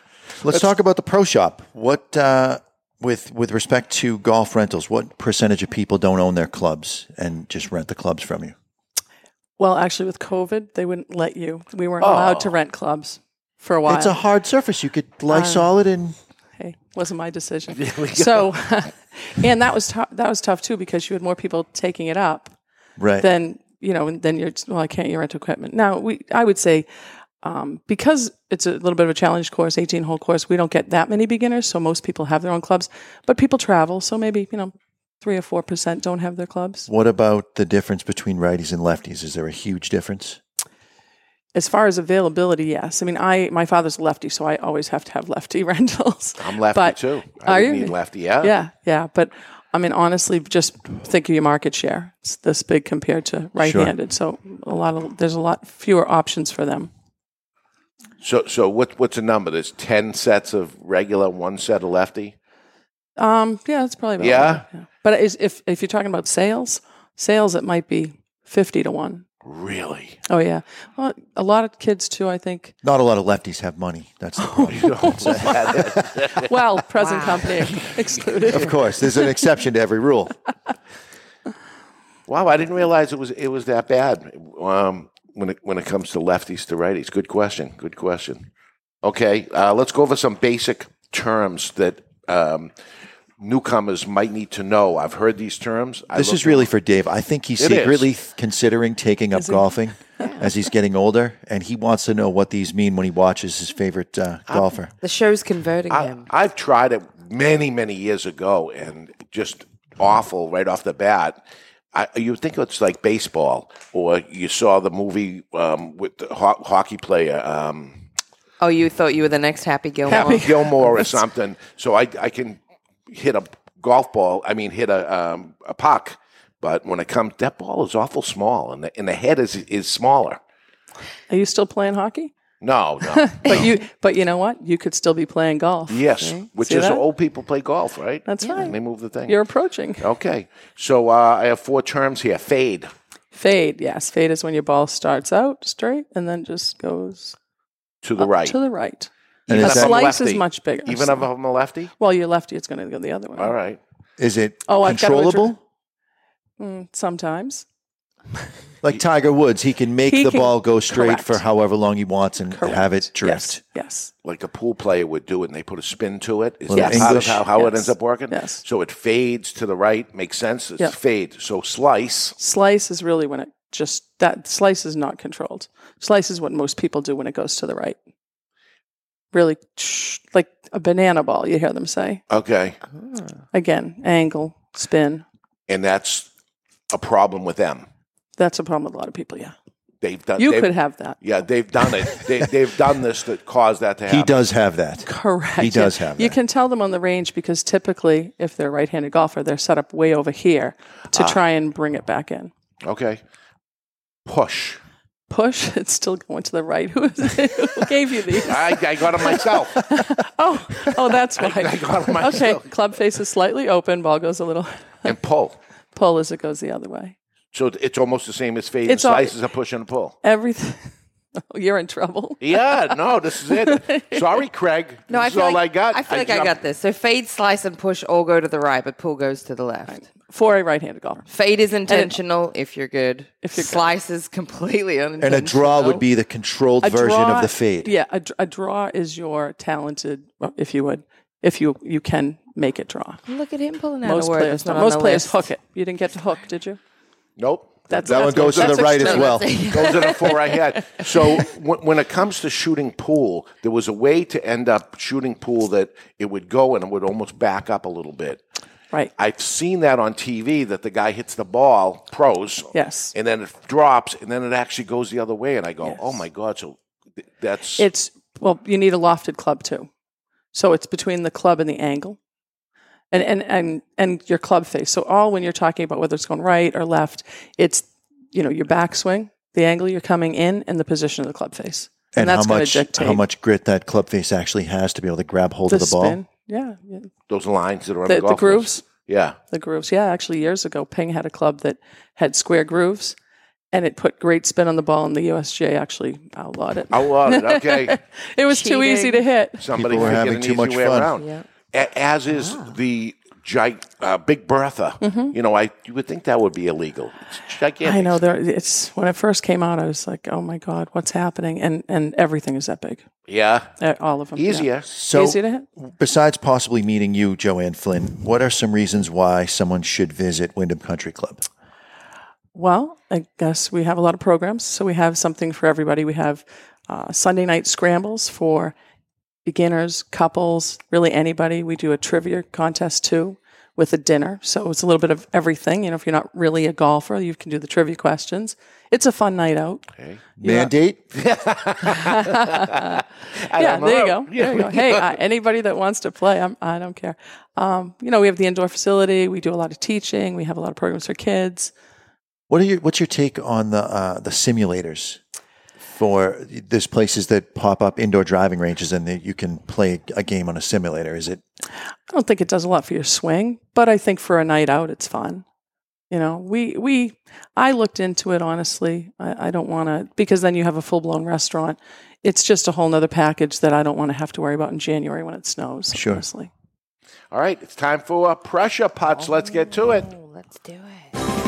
Let's talk about the pro shop. What uh, with with respect to golf rentals? What percentage of people don't own their clubs and just rent the clubs from you? Well, actually, with COVID, they wouldn't let you. We Oh. weren't allowed to rent clubs for a while. It's a hard surface. You could Lysol it and hey, wasn't my decision. So, and that was tou- that was tough too because you had more people taking it up right. than you know, and then you're just, well, I can't you rent equipment now. We I would say um, because it's a little bit of a challenge course, 18 hole course. We don't get that many beginners, so most people have their own clubs, but people travel, so maybe you know, three or four percent don't have their clubs. What about the difference between righties and lefties? Is there a huge difference? As far as availability, yes. I mean, I my father's lefty, so I always have to have lefty rentals. I'm lefty But- too. are I would you? need lefty. Yeah. Yeah, yeah. But I mean, honestly, just think of your market share. It's this big compared to right-handed. So a lot of there's a lot fewer options for them. So, so what, what's the number? There's 10 sets of regular, one set of lefty? Um, yeah, that's probably about Yeah? right, But is, if if you're talking about sales, sales it might be fifty to one. Really? Oh yeah. Well, a lot of kids too. I think. Not a lot of lefties have money. That's the problem. Oh, Well, present company excluded. of course, there's an exception to every rule. Wow, I didn't realize it was it was that bad um, when it when it comes to lefties to righties. Good question. Good question. Okay, uh, let's go over some basic terms that um, newcomers might need to know. I've heard these terms. I This looked is really for Dave. I think he's It is. secretly considering taking up golfing as he's getting older, and he wants to know what these mean when he watches his favorite uh, Um, golfer. The show's converting I, him. I've tried it many, many years ago, and just awful right off the bat. I, you think it's like baseball, or you saw the movie um, with the ho- hockey player. Um, Oh, you thought you were the next Happy Gilmore? Happy Gilmore or something, so I, I can hit a golf ball. I mean, hit a um, a puck. But when it comes, that ball is awful small, and the, and the head is is smaller. Are you still playing hockey? No, no. But you, but you know what? You could still be playing golf. yes, which See is that? old people play golf, right? That's right. And they move the thing. You're approaching. okay, so uh, I have four terms here. Fade. Fade, yes. Fade is when your ball starts out straight and then just goes To the up right. Uh, to the right. And Even if is, a I'm that, slight- a slice is lefty. much bigger, Even so- if I'm a lefty? Well, your lefty, it's going to go the other way. All right. is it Oh, I've got to controllable? adjourn- Mm, sometimes. like Tiger Woods, he can make He the can- ball go straight correct. for however long he wants and have it drift. Yes. Yes. Like a pool player would do it, and they put a spin to it. Is Well, that the part of English- how, how it Yes. ends up working? Yes. So it fades to the right. Makes sense. It's Yeah. fade. So slice. Slice is really when it just, that slice is not controlled. Slice is what most people do when it goes to the right. Really, like a banana ball, you hear them say. Okay. Again, angle, spin. And that's a problem with them. That's a problem with a lot of people, yeah. They've Uh, done. You they've, could have that. Yeah, they've done it. they, they've done this that caused that to happen. He does have that. Correct. He does Yeah. have You that. can tell them on the range because typically, if they're a right-handed golfer, they're set up way over here to Ah. try and bring it back in. Okay. Push. Push. It's still going to the right. Who, is it? Who gave you these? I, I got it myself. Oh, oh, that's why. I got it okay. myself. Club face is slightly open. Ball goes a little And pull. pull as it goes the other way. So it's almost the same as fade It's and all- slice is a push and a pull. Everything. Oh, you're in trouble. Yeah, no, this is it. Sorry, Craig. No, I this feel, is all like, I got. I feel like I jumped- got this. So fade, slice, and push all go to the right, but pull goes to the left. For a right-handed golfer, Fade is intentional if you're good. If you're good. slice is completely unintentional. And a draw would be the controlled A version draw- of the fade. Yeah, a, dr- a draw is your talented, well, if you would, if you you can make it draw. Look at him pulling out Most a word. players, that's not on most the players list. hook it. You didn't get to hook, did you? Nope. That's That one that's what- goes to that's the what right she as said. well. Those are the four I had. So when, when it comes to shooting pool, there was a way to end up shooting pool that it would go and it would almost back up a little bit. Right. I've seen that on TV that the guy hits the ball, pros, Yes. and then it drops, and then it actually goes the other way, and I go, oh my god! So th- that's It's well, you need a lofted club too. So it's between the club and the angle. And and and and your club face. So all when you're talking about whether it's going right or left, it's you know, your backswing, the angle you're coming in and the position of the club face. And, that's how going much to dictate how much grit that club face actually has to be able to grab hold the, of the ball. spin. Yeah. yeah. those lines that are on the, The, the golf grooves. course. Yeah, the grooves. Yeah, actually, years ago, Ping had a club that had square grooves, and it put great spin on the ball, and the USGA actually outlawed it. I love it. Okay, It was too easy to hit. somebody People were figured having an too easy much way fun. around. A- as is Ah. the gi- uh, Big Bertha. You know, I you would think that would be illegal. It's gigantic. Mm-hmm. I know there. It's when it first came out, I was like, "Oh my God, what's happening?" And and everything is that big, Yeah, Uh, all of them. yeah. easier. So easy to hit. besides possibly meeting you, Joanne Flynn, what are some reasons why someone should visit Wyndham Country Club? Well, I guess we have a lot of programs, so we have something for everybody. We have uh, Sunday night scrambles for beginners, couples, really anybody. We do a trivia contest too with a dinner, so it's a little bit of everything. You know, if you're not really a golfer, you can do the trivia questions. It's a fun night out. Mandate? yeah, there you go. There you go. Hey, uh, anybody that wants to play, I'm, I don't care. Um, you know, we have the indoor facility. We do a lot of teaching. We have a lot of programs for kids. What are your what's your take on the uh, the simulators? For there's places that pop up indoor driving ranges and that you can play a game on a simulator. Is it I don't think it does a lot for your swing, but I think for a night out, it's fun. You know, we we I looked into it honestly. I, I don't want to because then you have a full blown restaurant. It's just a whole nother package that I don't want to have to worry about in January when it snows. Sure. Honestly. All right, it's time for uh, pressure putts. Let's get to it. Oh, let's do it.